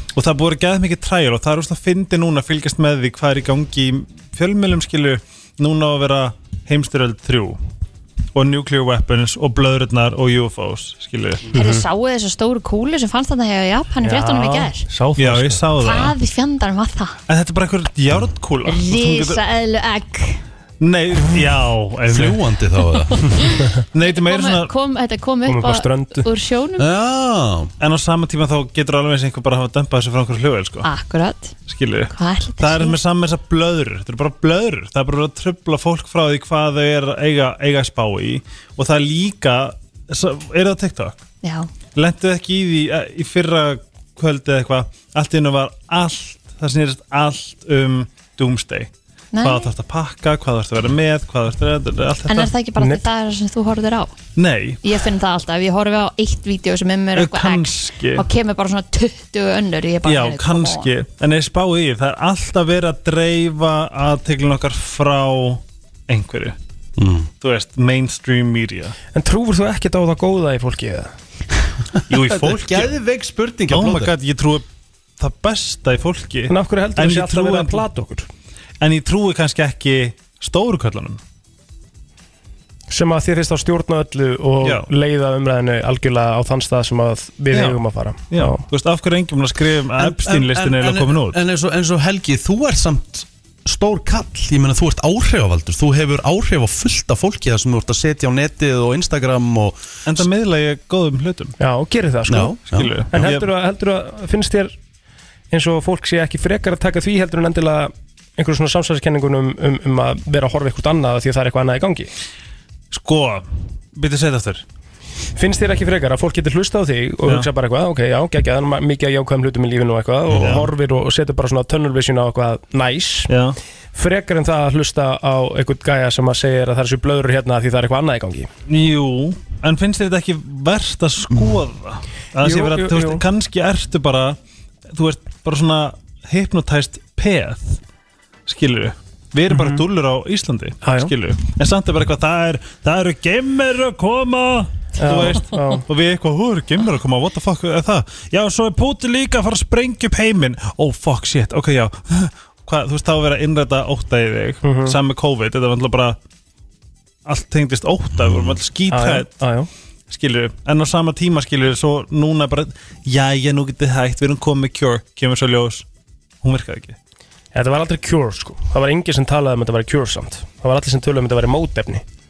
og það búið að geða mikið træl og það er úrst að fyndi núna að fylgjast með því hvað er í gangi í fjölmjölum skilju, núna á að vera heimstyröld 3 og nuclear weapons og blöðrurnar og UFOs skilju er þið sáuð þessu stóru kúlu sem fannst þetta hjá Japan í fréttunum í gær sá það Já, ég sá það hvað í fjandarn var það? En þetta er bara einhver járnkúla Rísa eðlu egg Nei, já Fljúandi þá eða? Nei, þetta er meira kom, svona kom, þetta kom Kom upp upp á strönd. úr sjónum Já. En á sama tíma þá getur alveg eins einhver bara að hafa dempað þessu frá einhver hljóvel sko. Akkurat Skilju Hvað ætli þetta Það er sé? með saman þessar blöður Þetta er bara blöður Það er bara verið að tröfla fólk frá því hvað þau er að eiga, eiga að spá í Og það er líka svo- Er það TikTok? Já. Lentu ekki í því eh, í fyrra kvöldi eða eitthvað Allt innu var allt Það snýrist allt um Doomsday Nei. Hvað þú ert að pakka, hvað þú ert að vera með Hvað þú ert að vera En er það ekki bara því það er sem þú horfður á? Nei, Ég finn það alltaf, ég horfi á eitt vídeo sem er mér Eh, eitthvað X kannski. og kemur bara svona 20 önnur ég er bara, Já, heyrðu, come kannski, en ég spáði í það er alltaf verið að dreifa aðteglun okkar frá einhverju þú veist, mainstream media En trúfur þú ekkert á það góða í fólki eða? Jú, í Þetta er fólki geðveik spurning Oh my Plóter. god, ég trúi það besta í fólki En af hverju heldur En þú sé ég alltaf verið að trúi- plata okkur? En ég trúi kannski ekki stóru köllunum Sem að þér finnst þá stjórna öllu og Já. leiða umræðinu algjörlega á þann stað sem að við Já. eigum að fara Já, þú veist, af hverju enginn mun að skrifa um að En- Epstein listin en- er að en- komin út En eins og, eins og Helgi, þú ert samt stór kall Ég meina þú ert áhrifavaldur Þú hefur áhrif á fullt af fólki Það sem þú ert að setja á netið og Instagram og... En það miðla ég góðum hlutum Já, gerir það sko Skilur En heldur að, heldur að finnst þér eins og fólk sé ekki frekar að taka því heldur en endilega einhverjum svona samsæðiskenningun um, um, um að vera að horfa eitthvað annað af því að það er eitthvað annað í gangi Sko, byrja að segja þetta aftur Finnst þér ekki frekar að fólk getur hlusta á þig og Já. hugsa bara eitthvað, ok, já, geggja, það er ma- mikið að jákvæðum hlutum í lífinu og eitthvað og Já. horfir og setur bara svona tunnel vision á eitthvað næs já. frekar en það að hlusta á eitthvað gæja sem að segja að það er svo blöður hérna af því það er eitthvað annað í gangi Jú, en finnst þér þetta ekki verst að skoða? Mm. Að Jú, jú, vera, jú, jú, veist, jú. Kannski ertu bara Þú ert bara svona hypnotized peð Skilur Við erum bara dúllur á Íslandi Mhm. Ah, já. Skilur En samt er bara eitthvað Það, er, það eru geimur að koma Já, Þú veist já. Og við eitthvað Hú eru geimur að koma What the fuck er það? Já, svo er Putin líka að fara að sprengja upp heiminn Oh fuck shit Ok, já Hvað, þú veist þá að vera að innræta ótta í þig mm Mhm. Saman með COVID Þetta var náttúrulega bara allt tengdist óta, við vorum alltaf skítrætt skilur, en á sama tíma skilur svo núna bara, jæja nú getið hægt við erum komið með Cure, kemur svo ljós hún virkaði ekki Þetta var aldrei cure sko, það var engin sem talaði um að þetta væri cure samt Það var allir sem talaði um að þetta væri mótefni